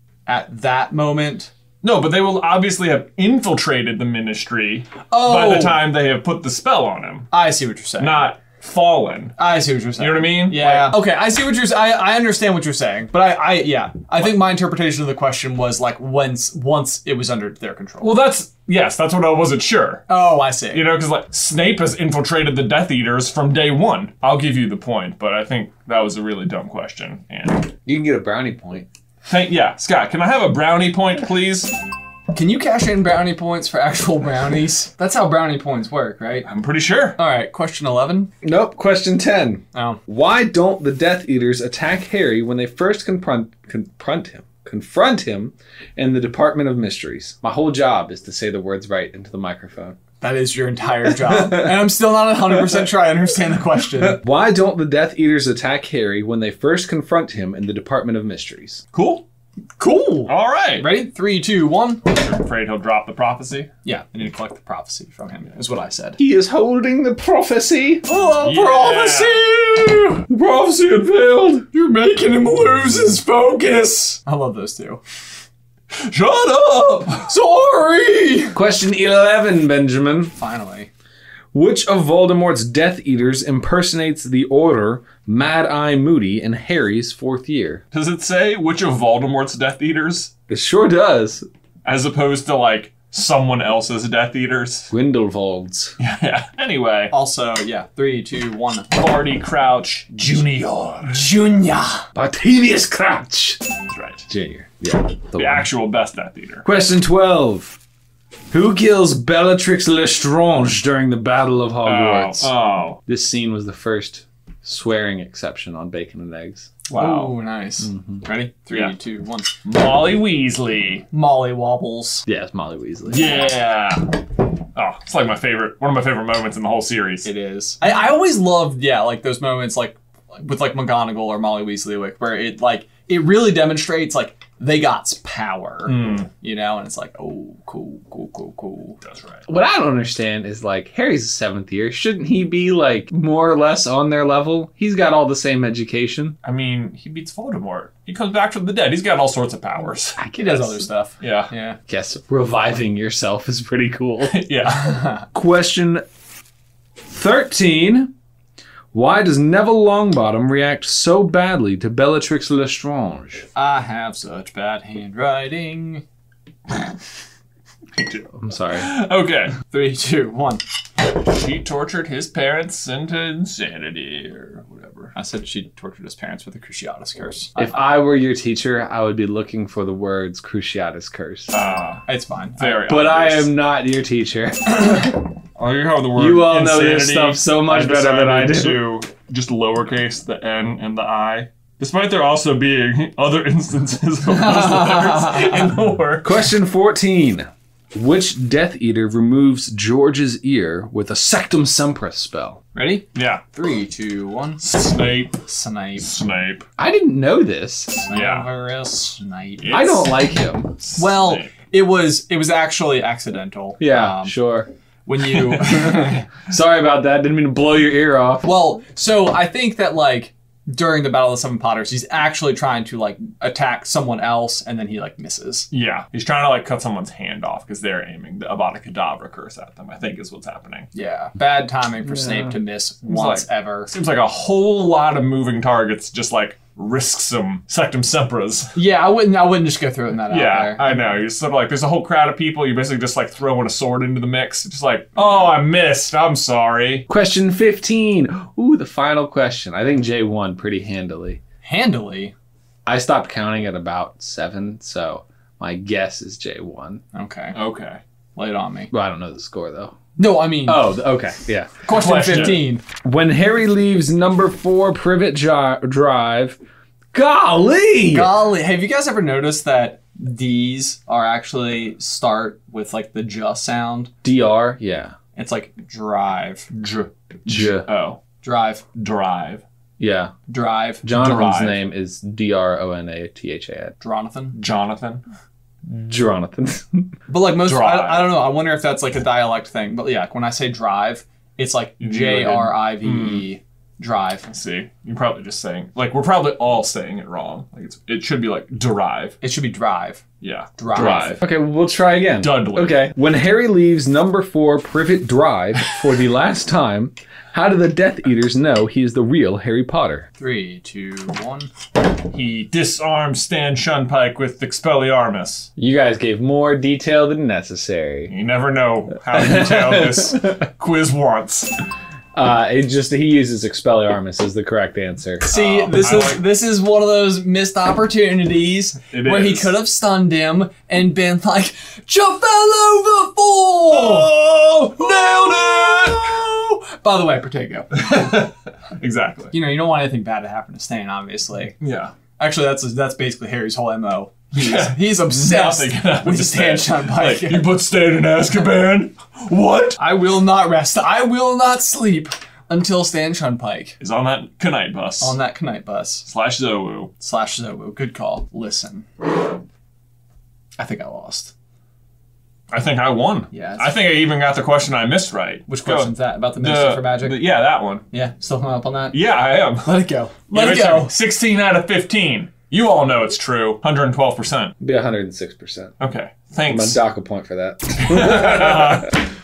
at that moment? No, but they will obviously have infiltrated the ministry Oh, by the time they have put the spell on him. I see what you're saying. Not fallen. I see what you're saying. You know what I mean? Yeah. Like, okay, I see what you're. s- I I understand what you're saying, but I I yeah. I think my interpretation of the question was like once once it was under their control. well, that's yes. That's what I wasn't sure. oh, I see. You know, because like Snape has infiltrated the Death Eaters from day one. I'll give you the point, but I think that was a really dumb question. And You can get a brownie point. thank yeah, Scott, can I have a brownie point, please? Can you cash in brownie points for actual brownies? That's how brownie points work, right? I'm pretty sure. All right, question eleven. Nope. Question 10. Oh, Why don't the Death Eaters attack Harry when they first confront confront him? Confront him in the Department of Mysteries. My whole job is to say the words right into the microphone. that is your entire job, and I'm still not 100 percent sure I understand the question. Why don't the Death Eaters attack Harry when they first confront him in the Department of Mysteries? Cool. Cool. All right. Ready? Three, two, one. I'm afraid he'll drop the prophecy. Yeah, I need to collect the prophecy from him. Is what I said. He is holding the prophecy. Oh, prophecy! The prophecy unveiled. You're making him lose his focus. I love those two. Shut up. Sorry. Question 11, Benjamin. Finally. Which of Voldemort's Death Eaters impersonates the Order, Mad Eye Moody, in Harry's fourth year? Does it say which of Voldemort's Death Eaters, It sure does. as opposed to like someone else's Death Eaters? Grindelwald's. yeah. Anyway, Also, yeah. Three, two, one. Barty Crouch Junior. Junior. Bartinius Crouch. That's right. Junior. Yeah. the The one. actual best Death Eater. Question 12. Who kills Bellatrix Lestrange during the Battle of Oh, Hogwarts? oh, This scene was the first swearing exception on bacon and eggs. wow. Oh, nice. Ready? Three, Yeah. two, one. Molly Weasley. Molly wobbles. Yeah, it's Molly Weasley. Yeah. Oh, it's like my favorite, one of my favorite moments in the whole series. It is. I, I always loved, yeah, like those moments, like with like McGonagall or Molly Weasley, like where it like it really demonstrates like they got power, Hmm, you know, and it's like, oh, cool, cool, cool, cool. That's right. What I don't understand is like Harry's a seventh year. Shouldn't he be like more or less on their level? He's got all the same education. I mean, he beats Voldemort. He comes back from the dead. He's got all sorts of powers. I He does other stuff. Yeah. Yeah. guess reviving yourself is pretty cool. Yeah. Question 13. Why does Neville Longbottom react so badly to Bellatrix Lestrange? I have such bad handwriting. I'm sorry. okay. Three, two, one. She tortured his parents into insanity or whatever. I said she tortured his parents with a Cruciatus curse. If I were your teacher, I would be looking for the words Cruciatus Curse. Ah, it's fine. very But I obvious. am not your teacher. Oh, you have the word. You all know this stuff so much I better than I decided do. To just lowercase the n and the i, despite there also being other instances of those letters in the work. Question 14. Which Death Eater removes George's ear with a Sectum Sempra spell? Ready? Yeah, Three, two, one. Snape, Snipe. Snape. I didn't know this. Yeah. Severus Snipe. I don't like him. Well, Snape. it was it was actually accidental. Yeah, Um, sure. when you Sorry about that. Didn't mean to blow your ear off. well, so I think that like during the Battle of the Seven Potters, he's actually trying to like attack someone else, and then he like misses. Yeah, he's trying to like cut someone's hand off because they're aiming the Avada Kedavra curse at them. I think is what's happening. Yeah, bad timing for Snape to miss once like- ever. Seems like a whole lot of moving targets just like risk some Sectum Sempras. Yeah, I wouldn't. I wouldn't just go throwing that out Yeah, there. I know. You're sort of like there's a whole crowd of people. You're basically just like throwing a sword into the mix. It's just like, oh, I missed. I'm sorry. Question 15. Ooh, the final question. I think Jay won pretty handily. Handily. I stopped counting at about seven, so my guess is Jay won. Okay, Okay. lay it on me. Well, I don't know the score though. No, I mean Oh, th- okay. Yeah. question, question. fifteen. When Harry leaves number four Privet Jar- Drive, golly! Golly, have you guys ever noticed that D's are actually start with like the j sound? DR, yeah. It's like drive, Dr- J. oh, drive, drive. Yeah. drive. Jonathan's Drive. name is D R O N A T H A N. Jonathan. Jonathan. Jonathan. But like most, Drive. I, I don't know. I wonder if that's like a dialect thing. But yeah, like, when I say drive, it's like You do J R I V E drive. See, you're probably just saying like we're probably all saying it wrong. Like it's it should be like derive. It should be drive. Yeah, Drive. Okay, we'll try again. Dudley. Okay. When Harry leaves number four Privet Drive for the last time, how do the Death Eaters know he is the real Harry Potter? Three, two, one. He disarms Stan Shunpike with Expelliarmus. You guys gave more detail than necessary. You never know how detailed this quiz wants. Uh, it just he uses Expelliarmus is the correct answer. See, Um, this I is like- this is one of those missed opportunities It where he is. could have stunned him and been like, Javello the Fool! Oh, nailed it! By the way, Protego. Exactly. You know, you don't want anything bad to happen to Stan, obviously. Yeah. Actually, that's that's basically Harry's whole MO. He's, he's obsessed Nothing can happen with to Stan Stan. Shunpike. You put Stan in Azkaban? What? I will not rest. I will not sleep until Stan Shunpike Is on that Knight bus. on that Knight bus. Slash Zowu. slash Zobu. Good call. Listen. I think I lost. I think I won. Yeah, it's- I think I even got the question I missed right. Which Go. question's that? About the The- Minister for Magic? the- yeah, that one. yeah, still hung up on that? Yeah, I am. Let it go. Let it Give to me. go. 16 out of 15. You all know it's true. 112%. Be 106%. Okay. I'm Thanks. gonna dock a point for that.